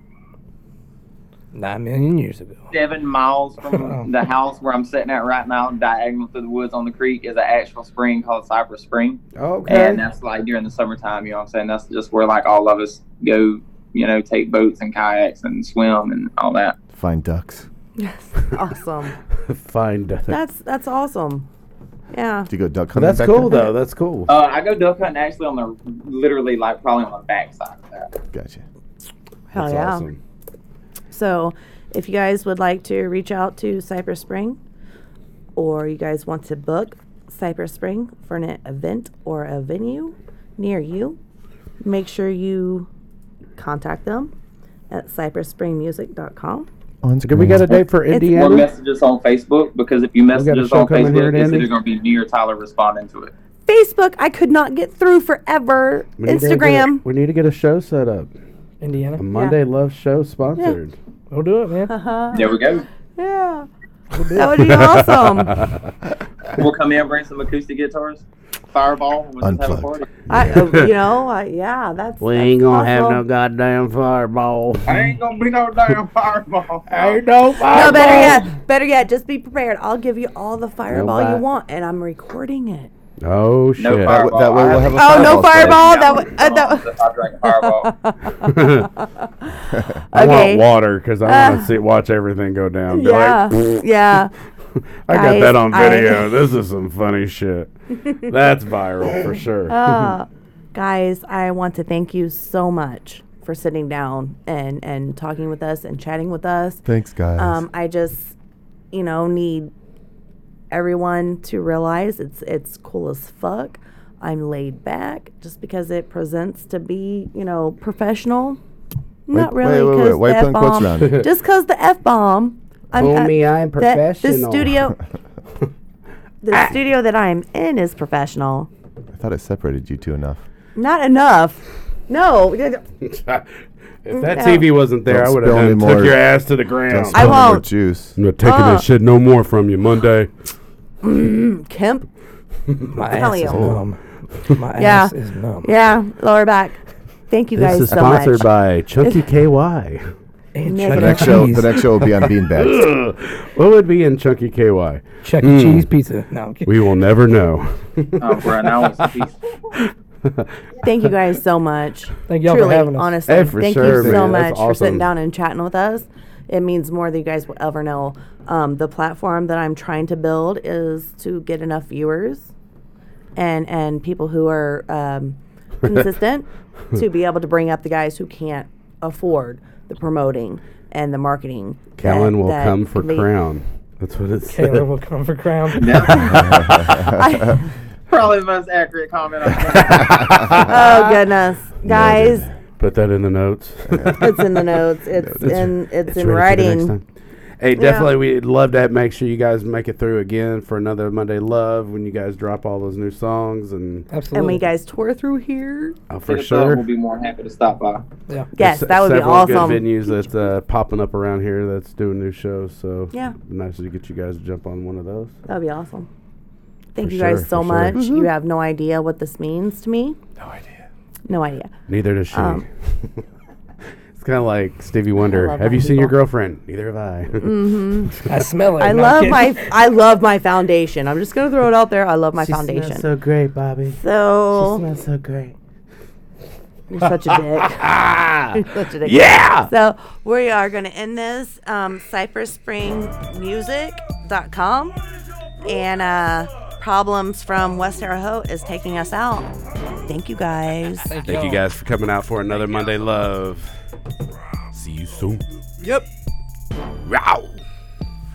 Nine million years ago. seven miles from the house where I'm sitting at right now, diagonal through the woods on the creek, is an actual spring called Cypress Spring. Okay. And that's like during the summertime, you know what I'm saying? That's just where like all of us go, you know, take boats and kayaks and swim and all that. Find ducks. Yes. awesome. Fine. Devin. That's that's awesome. Yeah. Do you go duck hunting? That's back cool there? though. That's cool. Uh, I go duck hunting actually on the literally like probably on the backside of that. Gotcha. Hell That's yeah. awesome. So, if you guys would like to reach out to Cypress Spring, or you guys want to book Cypress Spring for an event or a venue near you, make sure you contact them at cypressspringmusic.com. On Did we screen. get a date for It's- Or Indiana? message us on Facebook because if you message got a us show on coming here Facebook, at it's either Andy's? gonna be me or Tyler responding to it. Facebook, I could not get through forever. We need to get a- Instagram. we need to get a show set up. Indiana. A Monday Love Show sponsored. We'll do it, man. There we go. Yeah. That would be awesome. We'll come in, bring some acoustic guitars, fireball, and we'll just have a Unplugged. party. I, uh, you know, I, yeah, that's. We that's ain't gonna have no awesome. goddamn fireball. I ain't gonna be no damn fireball. no No, better yet, better yet, just be prepared. I'll give you all the fireball bye. you want, and I'm recording it. Oh shit. No That, w- that way we'll have a Oh, no fireball fireball. set. that would- uh, that would- I drank fireball. I Okay. Uh. want water because I want to see watch everything go down. Be like, Yeah, yeah. I got Guys, that on I- video. this is some funny shit. That's viral for sure. Uh, guys, I want to thank you so much for sitting down and and talking with us and chatting with us. Thanks, guys. Um, I just, you know, need everyone to realize it's it's cool as fuck. I'm laid back just because it presents to be, you know, professional. Not wait, really. wait, wait. 'cause Why you the putting quotes F-bomb- around it? Just because the f bomb. Homie, that the I'm professional. studio the studio that I'm in is professional. I thought I separated you two enough. Not enough. No. y- y- if that TV wasn't there, Don't I would spill have any done more- took your ass to the ground. Spill no more won't. Juice. I'm not taking Uh. that shit no more from you Monday. Kemp. My Tell ass is you. numb. My Yeah. ass is numb. Yeah, lower back. Thank you guys so much. by Chunky KY. And Nick. Chuck The E. next show, Cheese. the next show will be on beanbags. what would be in Chunky KY? Hmm. Chuck E. Cheese pizza. No, I'm kidding. We will never know. Oh, bro, now it's a piece. Thank you guys so much. Thank y'all for Truly, having us. honestly, Hey, for thank sure, you so man. much That's for sitting awesome. down and chatting with us. It means more than you guys will ever know. Um, the platform that I'm trying to build is to get enough viewers and and people who are um, consistent to be able to bring up the guys who can't afford the promoting and the marketing. that- Callan will that come for the- crown. That's what it said. Taylor will come for crown. Probably the most accurate comment I've Oh goodness, guys! Put that in the notes. It's in the notes. It's in it's, in ready for the next writing. time. Hey, definitely, we'd love to have- make sure you guys make it through again for another Monday Love when you guys drop all those new songs and Absolutely. And we guys tour through here. uh, done. for Hit us up, sure. We'll be more than happy to stop by. Yeah. Yes, There's that would be several good awesome. venues that's uh, popping up around here that's doing new shows. So Yeah. it'd be nice to get you guys to jump on one of those. That'd be awesome. Thank For you sure, guys so for sure. much. You have no idea what this means to me. No idea. No idea. Neither does she. Um, it's kind of like Stevie Wonder. love Have my you seen your people." girlfriend? Neither have I. Mm-hmm. I smell it. I No, I'm love kidding. my I love my foundation. I'm just gonna throw it out there. I love my foundation. So, great, Bobby. so great. you're such a dick. You're such a dick. yeah. So we are gonna end this um, cypresspringmusic.com and uh, problems from West Arrowhoe is taking us out. Thank you guys. Thank you guys for coming out for another Monday Love. See you soon. Yep. Wow.